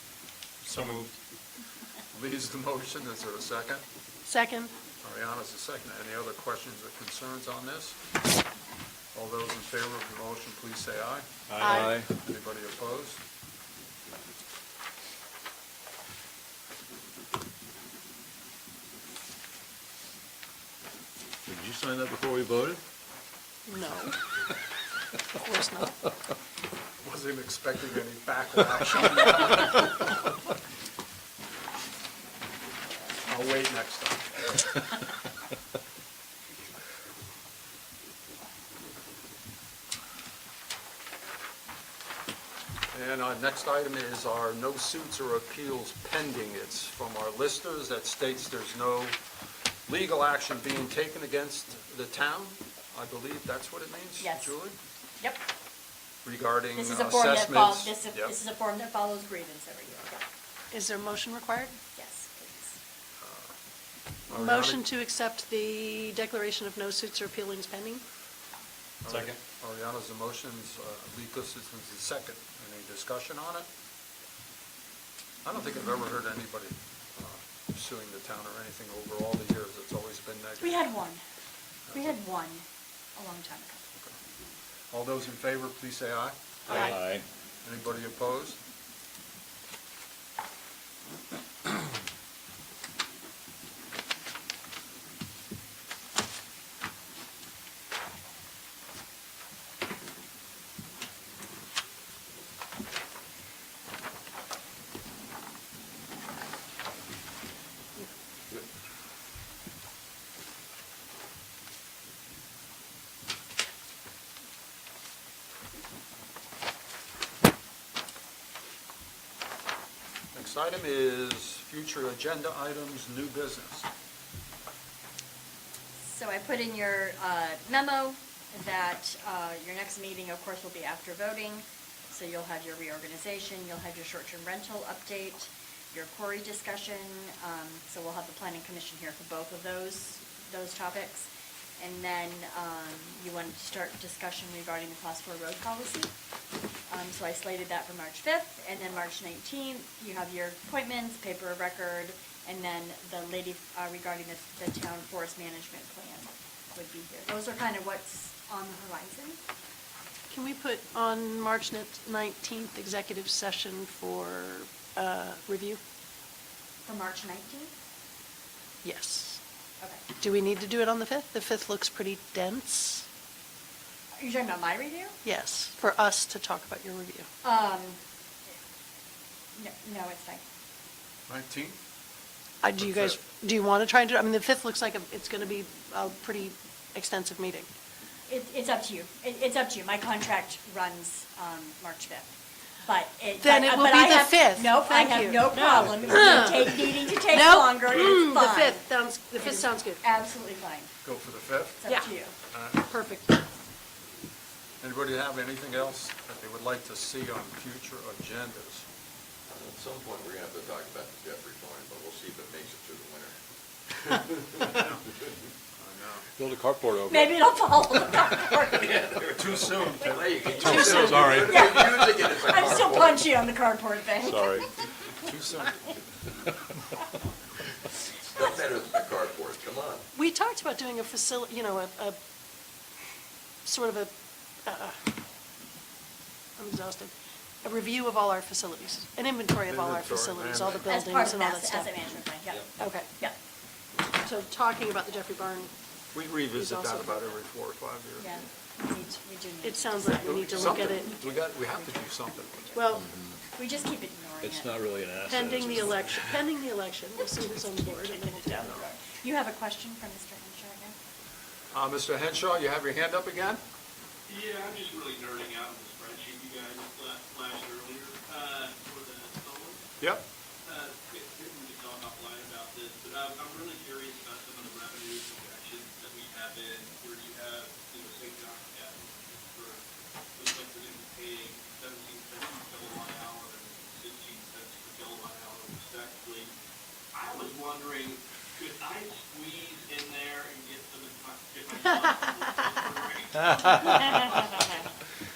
So moved. Lee's the motion, is there a second? Second. Ariana's the second. Any other questions or concerns on this? All those in favor of the motion, please say aye. Aye. Anybody opposed? Did you sign that before we voted? No. Of course not. Wasn't expecting any backlash. on that. I'll wait next time. And our next item is our no suits or appeals pending. It's from our listers that states there's no legal action being taken against the town. I believe that's what it means, Yes. Julie? Yep. regarding uh, This is a form that follows, assessments. this is, Yep. this is a form that follows grievance every year. Yep. Is there a motion required? Yes, please. Ariana- Motion to accept the declaration of no suits or appealings pending? Ari- Second. Ariana's the motions, uh, Lee Gustafson's the second. Any discussion on it? I don't think I've ever heard anybody uh, suing the town or anything over all the years. It's always been negative. We had one. We had one a long time ago. All those in favor, please say aye. Aye. Anybody opposed? Next item is future agenda items, new business. So I put in your uh, memo that uh, your next meeting, of course, will be after voting. So you'll have your reorganization, you'll have your short-term rental update, your quarry discussion. um, So we'll have the planning commission here for both of those, those topics. And then um, you wanted to start discussion regarding the class four road policy. Um, So I slated that for March 5th, and then March 19th, you have your appointments, paper of record, and then the lady uh, regarding the, the town forest management plan would be here. Those are kind of what's on the horizon. Can we put on March ni- 19th executive session for uh, review? For March 19th? Yes. Okay. Do we need to do it on the 5th? The 5th looks pretty dense. Are you talking about my review? Yes, for us to talk about your review. Um, no, no, it's fine. 19? Uh, Do you The guys, do you want to try and do, I mean, the 5th looks like a- it's going to be a pretty extensive meeting. It, it's up to you. It, it's up to you. My contract runs, um, March fifth. But it. Then but- uh, it will but be I the have- 5th. Nope, I Thank you. have no problem. If you take, needing to take Nope. Mm, longer, it's Hmm, The fine. 5th sounds, the It 5th is sounds good. Absolutely fine. Go for the 5th? It's up Yeah. to you. Perfect. Anybody have anything else that they would like to see on future agendas? At some point, we're gonna have to talk about the Jeffrey Farm, but we'll see if it makes it through the winter. I Build a carport over it. Maybe it'll fall. I'm know. Too soon, Tim. There you go. Too soon, sorry. They're using it as a still carport. punchy on the cardboard thing. Sorry. Too soon. Still better than a carport, come on. We talked about doing a facility, you know, a, a, sort of a, uh, I'm exhausted, a review of all our facilities, an inventory of all our Inventory, facilities, all the management. As buildings and part all of that that stuff. asset management plan, yeah, Okay, yeah, so talking about the Jeffrey Barn, We revisit He's that also- about every four or five years. yeah. We need, to- we do need. to it sounds decide. like we need to look at it. Something. We got, we have to do something. Well, We just keep ignoring it. It's not really an asset. pending is the it? election, pending the election, we'll see who's on the board and then we'll down the road. You have a question for Mr. Henshaw again? Uh, Mr. Henshaw, you have your hand up again? Yeah, I'm just really nerding out on the spreadsheet you guys fla- flashed earlier, uh, for the solar. Yep. Uh, if, if we could talk offline about this, but I'm, I'm really curious about some of the revenue projections that we have in, where you have, you know, say, John, yeah, for, looks like we're gonna be paying seventeen cents per kilowatt hour and sixteen cents per kilowatt hour respectively. I was wondering, could I squeeze in there and get some, of my- get my.